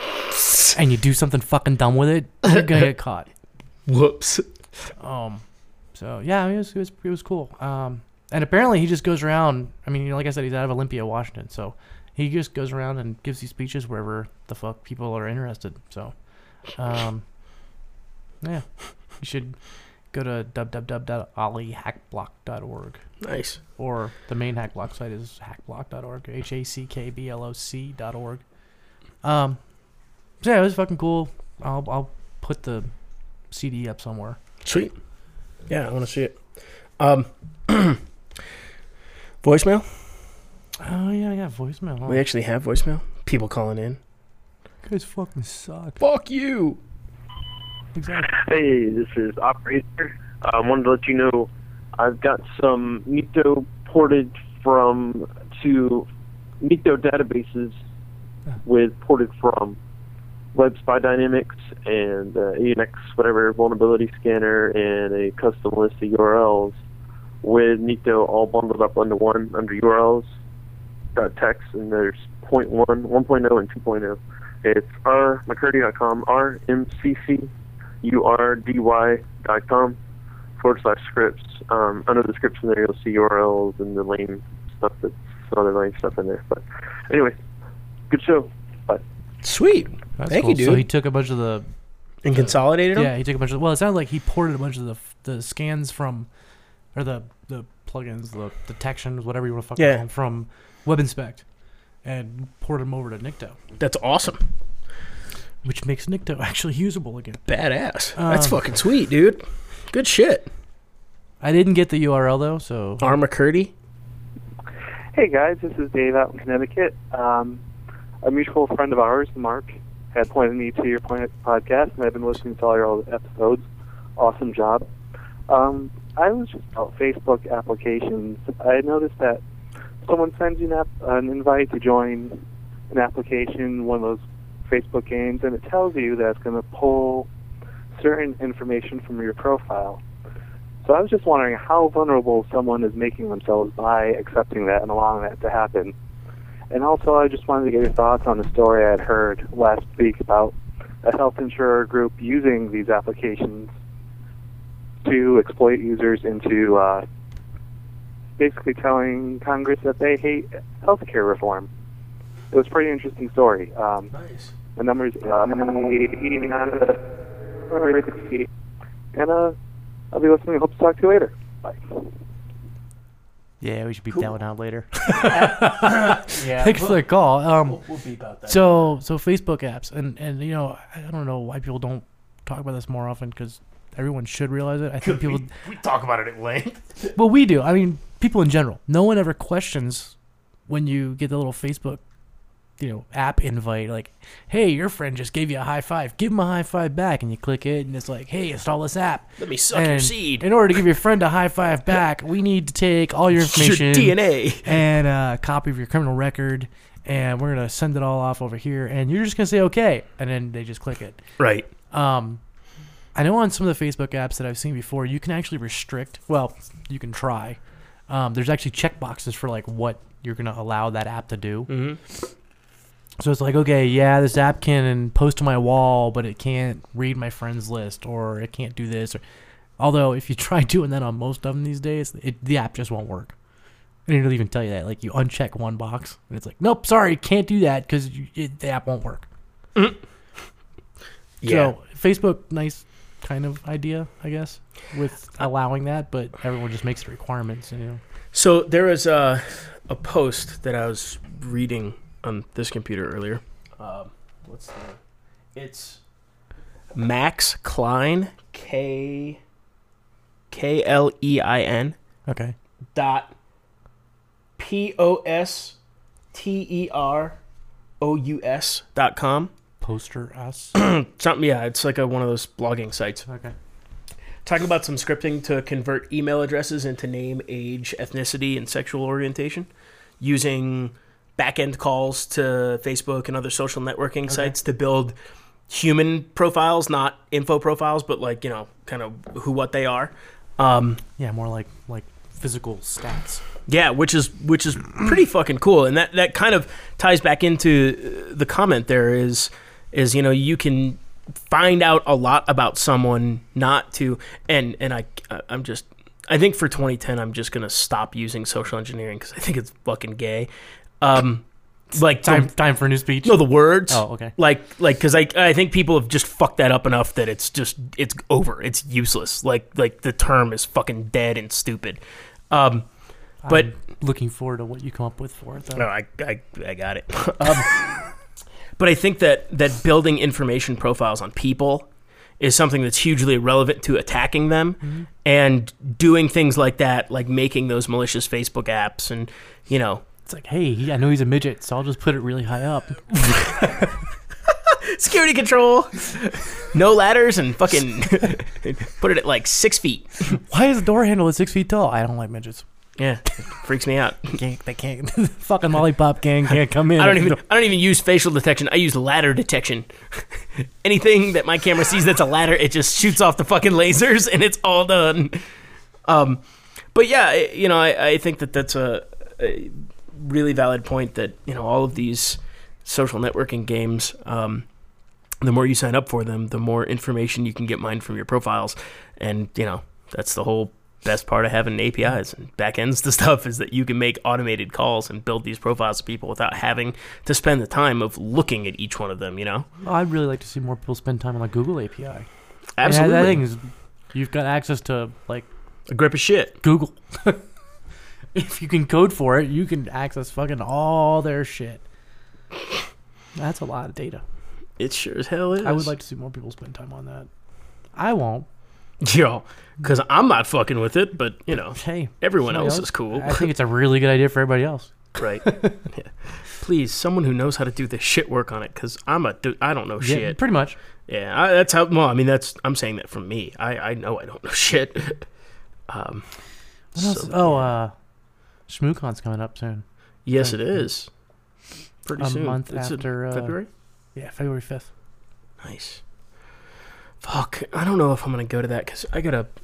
and you do something fucking dumb with it, you're gonna get caught. Whoops. Um, so yeah, I mean, it was, it was it was cool. Um, and apparently he just goes around. I mean, you know, like I said, he's out of Olympia, Washington, so he just goes around and gives these speeches wherever the fuck people are interested. So, um, yeah, you should go to www.olliehackblock.org Nice. or the main hackblock site is hackblock.org, h a c k b l o c dot org. Um, so yeah, it was fucking cool. I'll I'll put the CD up somewhere. Sweet. Yeah, I want to see it. Um, voicemail. Oh yeah, I got voicemail. We actually have voicemail. People calling in. guys fucking suck. Fuck you. Exactly. Hey, this is Operator. I wanted to let you know I've got some Mito ported from to Mito databases with ported from WebSpy Dynamics and uh, Unix, whatever vulnerability scanner, and a custom list of URLs with Mito all bundled up under one under URLs dot text, and there's point one, 1.0, and 2.0. It's rmccurdy.com, rmcc urdy.com forward slash scripts. Um, under the scripts in there, you'll see URLs and the lame stuff that's some other lame stuff in there. But anyway, good show. Bye. Sweet. That's Thank cool. you, dude. So he took a bunch of the and consolidated them. yeah, he took a bunch of well, it sounded like he ported a bunch of the the scans from or the the plugins, the detections, whatever you want to fucking Yeah. call 'em, from WebInspect and ported them over to Nikto, That's awesome. which makes Nikto actually usable again. Badass. That's Um, fucking sweet, dude. Good shit. I didn't get the URL though, so Arma Curdy. Hey guys, this is Dave out in Connecticut. Um, a mutual friend of ours, Mark, had pointed me to your point- podcast, and I've been listening to all your old episodes. Awesome job. Um, I was just about Facebook applications. I noticed that someone sends you an, app- an invite to join an application, one of those Facebook games, and it tells you that it's going to pull certain information from your profile. So I was just wondering how vulnerable someone is making themselves by accepting that and allowing that to happen. And also, I just wanted to get your thoughts on the story I had heard last week about a health insurer group using these applications to exploit users into uh, basically telling Congress that they hate healthcare reform. It was a pretty interesting story. Um, Nice. the numbers uh, and uh, I'll be listening. Hope to talk to you later. Bye. yeah, we should beat Cool. that one out later. yeah, thanks for the call. Um, We'll be about that. So so Facebook apps and and you know I I don't know why people don't talk about this more often because everyone should realize it. I think people we talk about it at length. well we do. I mean people in general. No one ever questions when you get the little Facebook you know app invite like hey your friend just gave you a high five give him a high five back and you click it and it's like hey install this app Let me suck your and seed. in order to give your friend a high five back we need to take all your your information DNA. and uh, a copy of your criminal record and we're gonna send it all off over here, and you're just gonna say okay, and then they just click it. Right. Um, I know on some of the Facebook apps that I've seen before, you can actually restrict. Well, you can try. Um, there's actually checkboxes for like what you're gonna allow that app to do. Mm-hmm. So it's like, okay, yeah, this app can post to my wall, but it can't read my friends list, or it can't do this. Or, although, if you try doing that on most of them these days, it, the app just won't work. And it'll even tell you that, like, you uncheck one box, and it's like, nope, sorry, can't do that because the app won't work. Yeah. So Facebook, nice kind of idea, I guess, with allowing that, but everyone just makes the requirements, you know. So there was a, a post that I was reading on this computer earlier. Um, what's the? It's Max Klein K K L E I N Okay. dot P O S T E R O U S dot com. Poster us. Something, yeah, it's like a, one of those blogging sites. okay. Talking about some scripting to convert email addresses into name, age, ethnicity, and sexual orientation using back-end calls to Facebook and other social networking sites to build human profiles, not info profiles, but like, you know, kind of who what they are. Um, Yeah, more like like physical stats. yeah, which is which is pretty fucking cool, and that that kind of ties back into uh, the comment there is is you know you can find out a lot about someone not to and and I I- I'm just I think for 2010 I'm just gonna stop using social engineering because I think it's fucking gay. Um, like Time the, time for a new speech. no the words Oh, okay. like like because I I think people have just fucked that up enough that it's just it's over it's useless like like the term is fucking dead and stupid. Um, But- I'm looking forward to what you come up with for it. Though. No, I, I, I got it. um, but I think that, that building information profiles on people is something that's hugely relevant to attacking them and doing things like that, like making those malicious Facebook apps and, you know, It's like, hey, he, I know he's a midget, so I'll just put it really high up. security control, no ladders, and fucking put it at like six feet. Why is the door handle at six feet tall? I don't like midgets. Yeah, freaks me out. Can't, they can't. fucking lollipop gang can't come in. I don't even I don't even use facial detection. I use ladder detection. Anything that my camera sees that's a ladder, it just shoots off the fucking lasers and it's all done. Um, but yeah, I, you know, I, I think that that's a, a really valid point that you know all of these social networking games. Um, the more you sign up for them, the more information you can get mined from your profiles, and you know that's the whole best part of having APIs and backends to stuff is that you can make automated calls and build these profiles of people without having to spend the time of looking at each one of them. You know, I'd really like to see more people spend time on the Google API. Yeah, absolutely, that thing is, you've got access to like a grip of shit. Google. if you can code for it, you can access fucking all their shit. That's a lot of data. It sure as hell is. I would like to see more people spend time on that. I won't. yo, because I'm not fucking with it, but you know, Hey, everyone somebody else is cool, I think it's a really good idea for everybody else. right? Yeah. Please, someone who knows how to do this shit work on it, because I'm a dude. I don't know Yeah, shit. pretty much. Yeah, I, that's how. Well, I mean, that's I'm saying that from me. I I know I don't know shit. um, What else? so- oh, uh, ShmooCon's coming up soon. yes, it is. Pretty A soon, month It's in after, uh, February. Yeah, February fifth. Nice. Fuck, I don't know if I'm gonna go to that because I gotta,